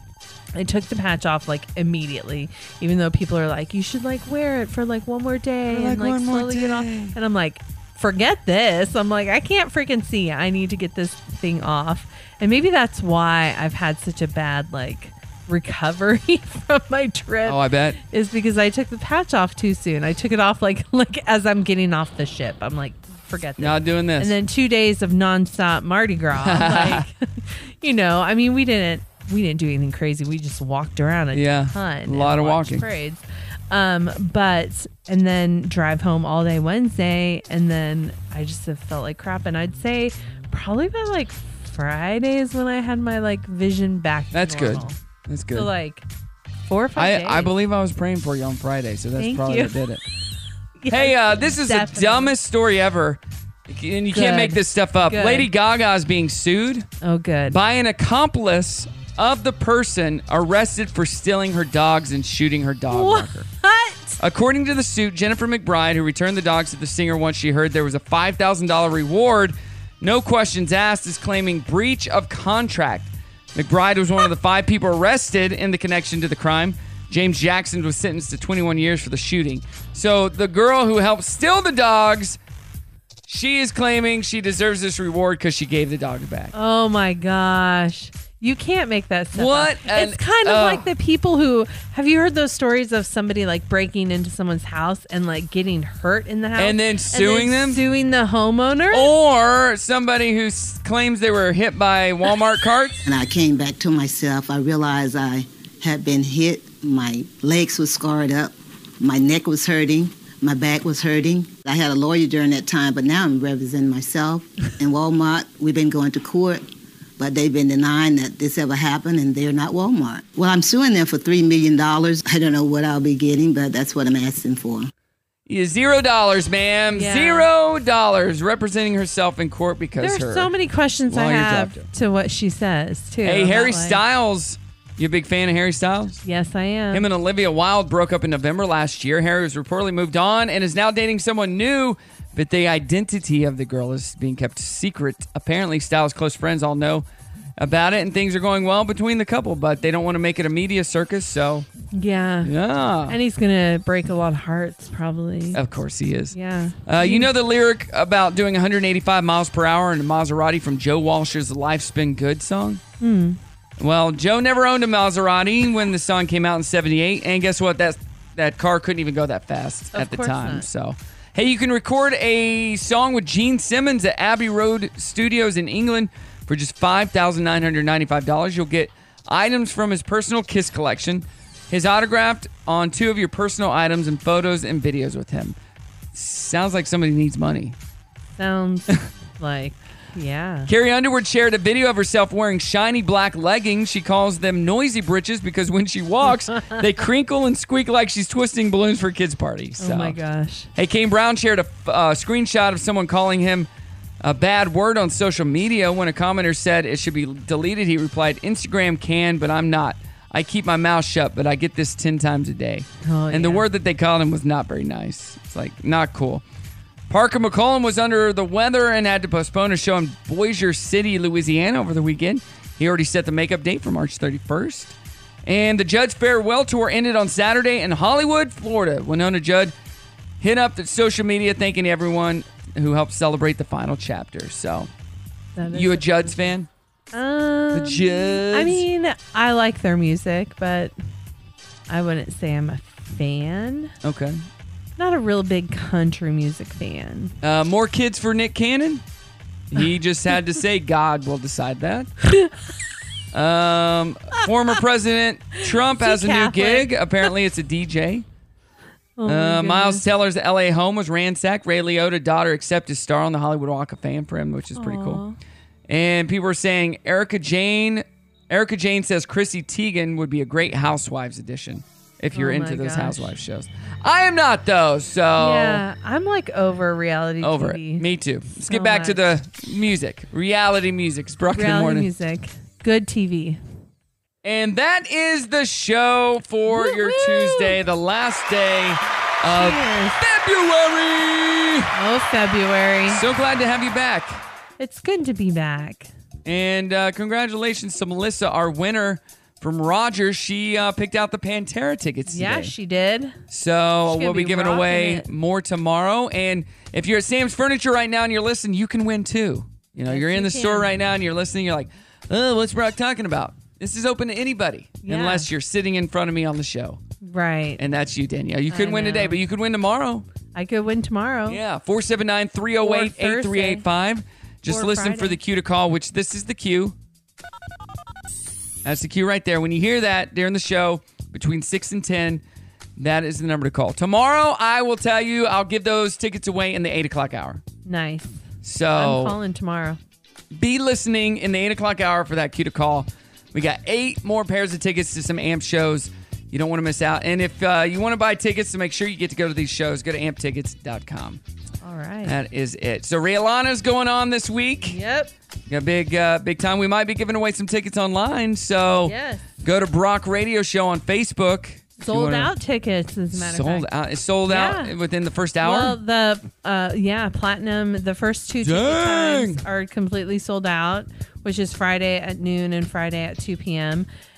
I took the patch off like immediately, even though people are like, you should like wear it for like one more day For, and like, like one more slowly get off. And I'm like, forget this. I'm like, I can't freaking see. I need to get this thing off. And maybe that's why I've had such a bad like recovery from my trip Oh, I bet. is because I took the patch off too soon. I took it off like like as I'm getting off the ship. I'm like, forget this. Not doing this. And then two days of nonstop Mardi Gras. like, you know, I mean, we didn't we didn't do anything crazy. We just walked around a Yeah, ton, a and lot of watched walking. parades. Um, but and then drive home all day Wednesday, and then I just have felt like crap. And I'd say probably by like Friday is when I had my like vision back. to That's good. normal. That's good. So like four or five. I, I days. believe I was praying for you on Friday, so that's Thank probably you. what did it. Yes, hey, uh, this is definitely. the dumbest story ever. And you can't Good. make this stuff up. Good. Lady Gaga is being sued. Oh, good. By an accomplice of the person arrested for stealing her dogs and shooting her dog What? walker. According to the suit, Jennifer McBride, who returned the dogs to the singer once she heard there was a $5,000 reward, no questions asked, is claiming breach of contract. McBride was one of the five people arrested in the connection to the crime. James Jackson was sentenced to 21 years for the shooting. So the girl who helped steal the dogs, she is claiming she deserves this reward because she gave the dog back. Oh my gosh. You can't make that stuff. What up. an- it's kind of oh. like the people who have you heard those stories of somebody like breaking into someone's house and like getting hurt in the house And then suing them? Oh, suing the homeowner. Or somebody who s- claims they were hit by Walmart carts. And I came back to myself. I realized I had been hit. My legs were scarred up. My neck was hurting. My back was hurting. I had a lawyer during that time, but now I'm representing myself. And Walmart, we've been going to court, but they've been denying that this ever happened, and they're not Walmart. Well, I'm suing them for $3 million. I don't know what I'll be getting, but that's what I'm asking for. Yeah, zero dollars, ma'am. Zero dollars representing herself in court because There's her so many questions I lawyer dropped have to what she says too. it. Hey, I'm Harry not like- Styles. You a big fan of Harry Styles? Yes, I am. Him and Olivia Wilde broke up in November last year. Harry has reportedly moved on and is now dating someone new, but the identity of the girl is being kept secret. Apparently, Styles' close friends all know about it, and things are going well between the couple, but they don't want to make it a media circus, so yeah. Yeah. And he's gonna break a lot of hearts probably. of course he is. Yeah. Uh, you know the lyric about doing 185 miles per hour in a Maserati from Joe Walsh's Life's Been Good song? Hmm. Well, Joe never owned a Maserati when the song came out in 78. And guess what? That, that car couldn't even go that fast Of at the course time. not. So, hey, you can record a song with Gene Simmons at Abbey Road Studios in England for just $5,995. You'll get items from his personal Kiss collection, his autographed on two of your personal items, and photos and videos with him. Sounds like somebody needs money. Sounds like, yeah. Carrie Underwood shared a video of herself wearing shiny black leggings. She calls them noisy britches because when she walks, they crinkle and squeak like she's twisting balloons for a kids' party. So. Oh my gosh. Hey, Kane Brown shared a uh, screenshot of someone calling him a bad word on social media. When a commenter said it should be deleted, he replied, Instagram can, but I'm not. I keep my mouth shut, but I get this 10 times a day. Oh, and the yeah. word that they called him was not very nice. It's like, not cool. Parker McCollum was under the weather and had to postpone a show in Boisier City, Louisiana over the weekend. He already set the makeup date for March 31st. And the Judge Farewell Tour ended on Saturday in Hollywood, Florida. Winona Judd hit up the social media thanking everyone who helped celebrate the final chapter. So, That is you a Judds fan? Um, I Judds. mean, I like their music, but I wouldn't say I'm a fan. Okay. Not a real big country music fan. Uh, more kids for Nick Cannon. He just had to say God will decide that. Um, former President Trump Is he has a new Catholic? gig. Apparently, it's a DJ. Oh my uh, Miles goodness. Teller's LA home was ransacked. Ray Liotta daughter accepted star on the Hollywood Walk of Fame for him, which is pretty cool. And people are saying Erica Jane. Erica Jane says Chrissy Teigen would be a great Housewives edition if you're Oh my into those gosh. Housewives shows. I am not though, so Yeah, I'm like over reality over it. TV. Me too. Let's so get back to the music. Reality music. It's Brock in the Reality morning. music. Good TV. And that is the show for your Tuesday, the last day of February. Oh, February. So glad to have you back. It's good to be back. And uh, congratulations to Melissa, our winner from Rogers. She uh, picked out the Pantera tickets. Yeah, today. she did. So She's gonna we'll be, be giving rocking away it. more tomorrow. And if you're at Sam's Furniture right now and you're listening, you can win too. You know, you're in you the store can. right now and you're listening, you're like, oh, what's Brock talking about? This is open to anybody Yeah. unless you're sitting in front of me on the show. Right. And that's you, Danielle. You could I win today, know. but you could win tomorrow. I could win tomorrow. Yeah, 479 308 8385. Just Or listen for Friday. the cue to call, which this is the cue. That's the cue right there. When you hear that during the show between 6 and 10, that is the number to call. Tomorrow, I will tell you, I'll give those tickets away in the 8 o'clock hour. Nice. I'm So calling tomorrow. be listening in the 8 o'clock hour for that cue to call. We got eight more pairs of tickets to some AMP shows. You don't want to miss out. And if uh, you want to buy tickets to make sure you get to go to these shows, go to amptickets.com. All right. That is it. So Rihanna's going on this week. Yep. Got big, uh, big time. We might be giving away some tickets online. So Yes. go to Brock Radio Show on Facebook. if you Sold wanna- out tickets, as a matter of fact. Sold out. It's sold Yeah. out within the first hour. Well, the uh, yeah, platinum. The first two ticket Dang. times are completely sold out, which is Friday at noon and Friday at two p.m.